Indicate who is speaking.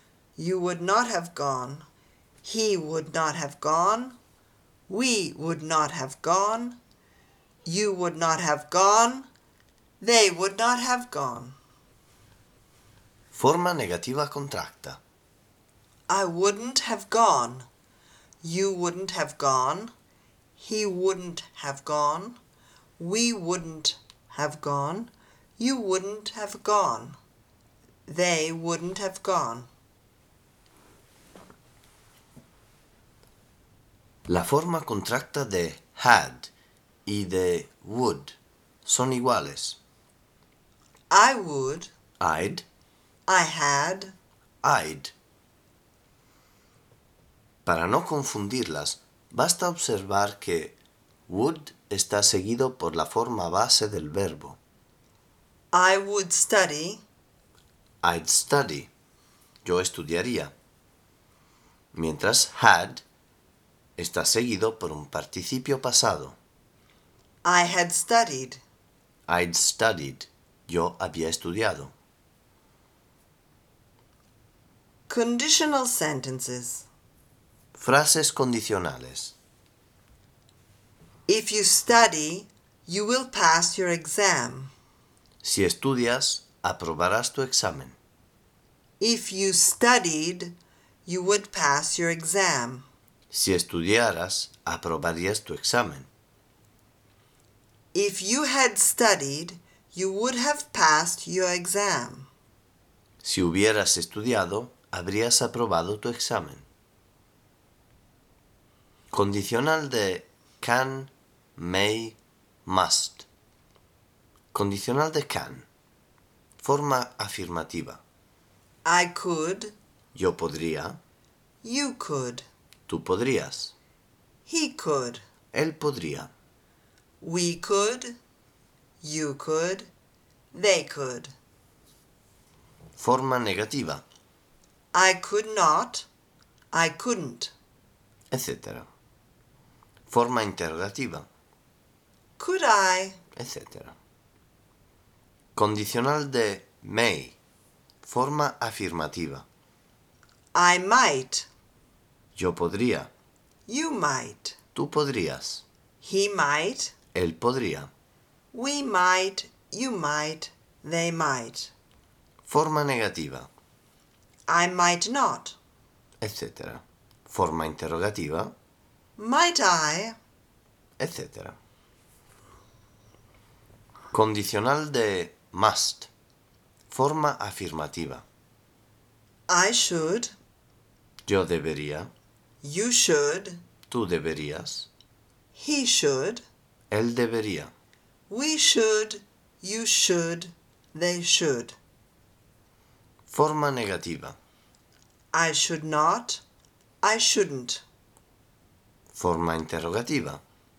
Speaker 1: You would not have gone. He would not have gone. We would not have gone. You would not have gone. They would not have gone.
Speaker 2: Forma negativa contracta.
Speaker 1: I wouldn't have gone. You wouldn't have gone. He wouldn't have gone. We wouldn't have gone. You wouldn't have gone. They wouldn't have gone.
Speaker 2: La forma contracta de had y de would son iguales.
Speaker 1: I would.
Speaker 2: I'd,
Speaker 1: I had.
Speaker 2: I'd. Para no confundirlas, basta observar que would está seguido por la forma base del verbo.
Speaker 1: I would study.
Speaker 2: I'd study. Yo estudiaría. Mientras had está seguido por un participio pasado.
Speaker 1: I had studied.
Speaker 2: I'd studied. Yo había estudiado.
Speaker 1: Conditional sentences.
Speaker 2: Frases condicionales.
Speaker 1: If you study, you will pass your exam.
Speaker 2: Si estudias, aprobarás tu examen.
Speaker 1: If you studied, you would pass your exam.
Speaker 2: Si estudiaras, aprobarías tu examen.
Speaker 1: If you had studied, you would have passed your exam.
Speaker 2: Si hubieras estudiado, habrías aprobado tu examen. Condicional de can, may, must. Condicional de can. Forma afirmativa.
Speaker 1: I could,
Speaker 2: Yo podría,
Speaker 1: you could,
Speaker 2: tú podrías,
Speaker 1: he could,
Speaker 2: él podría,
Speaker 1: we could, you could, they could.
Speaker 2: forma negativa,
Speaker 1: I could not, I couldn't,
Speaker 2: etc. Forma interrogativa,
Speaker 1: could I,
Speaker 2: etc. Condicional de may. Forma afirmativa.
Speaker 1: I might,
Speaker 2: Yo podría,
Speaker 1: you might,
Speaker 2: tú podrías,
Speaker 1: he might,
Speaker 2: él podría.
Speaker 1: we might, you might, they might.
Speaker 2: Forma negativa,
Speaker 1: I might not,
Speaker 2: etc. Forma interrogativa,
Speaker 1: might I,
Speaker 2: etc. Condicional de must. Forma afirmativa.
Speaker 1: I should,
Speaker 2: Yo debería,
Speaker 1: you should,
Speaker 2: tú deberías,
Speaker 1: he should,
Speaker 2: él debería.
Speaker 1: we should, you should, they should.
Speaker 2: Forma negativa,
Speaker 1: I should not, I shouldn't.
Speaker 2: forma interrogativa,